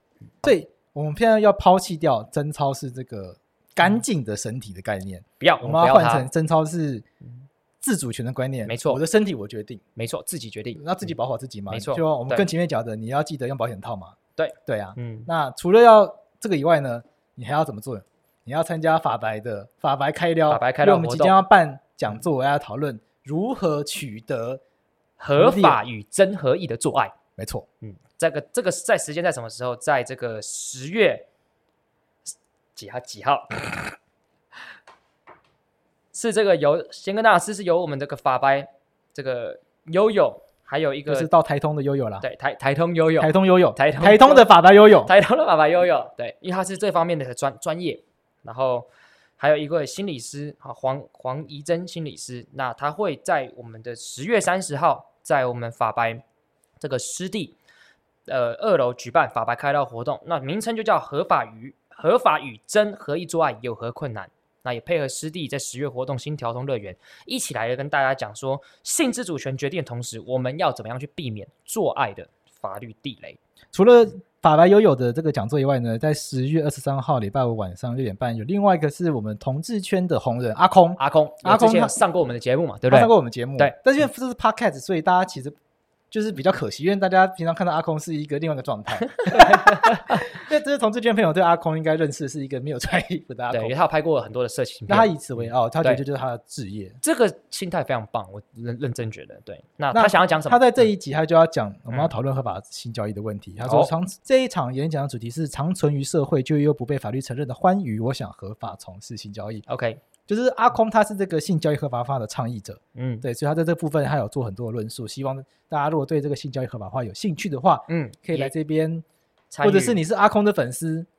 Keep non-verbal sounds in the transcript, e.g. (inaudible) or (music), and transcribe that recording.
所以我们现在要抛弃掉贞操是这个干净的身体的概念，不要，我嗯我们们不要要换他成，贞操是自主权的观念。没错我的身体我决定，没错，自己决定，那自己保护好自己嘛。没错就我们对跟前面讲的，你要记得用保险套嘛。对对啊，嗯，那除了要这个以外呢，你还要怎么做？你要参加法白的法白开撩，法白开因为撩嗯我们活即动将要办讲座，我要讨论如何取得，合合理法与真合意的做爱。没错，嗯，这个这个是在时间在什么时候？在这个十月几号几号？是这个由先跟大家说，是由我们这个法白这个悠悠，还有一就个是到台通的悠悠啦，对台台通悠悠，台通悠悠，台通台通的法白悠悠，台通的法白悠悠，对，因为他是这方面的专专业，然后还有一位心理师啊，黄黄怡珍心理师，那他会在我们的十月三十号，在我们法白这个湿地，呃，二楼举办法白开道活动，那名称就叫合法与合法与真合意做爱有何困难？那也配合师弟在十月活动新调通乐园一起来跟大家讲说，性自主权决定的同时，我们要怎么样去避免做爱的法律地雷？除了法白悠悠的这个讲座以外呢，在十月二十三号礼拜五晚上六点半有另外一个是我们同志圈的红人阿空，阿空，阿有之空前他有上过我们的节目嘛，对不他上对？过我们节目，对，但是因为这是 podcast，所以大家其实就是比较可惜，因为大家平常看到阿空是一个另外一个状 (laughs) 态，因为这是同志圈朋友对阿空应该认识是一个没有穿衣服的阿对，空因为，他有拍过很多的色情那他片，以此为傲，他觉得这就是他的志业。这个心态非常棒，我认认真觉得。对，那那他想要讲什么？嗯他在这一集他就要讲，我们要讨论合法性交易的问题。他说好长这一场演讲的主题是长存于社会就又不被法律承认的欢愉，我想合法从事性交易。 OK，就是阿空他是这个性交易合法化的倡议者，嗯对，所以他在这部分他有做很多的论述。希望大家如果对这个性交易合法化有兴趣的话，嗯，可以来也这边，参与或者是你是阿空的粉丝，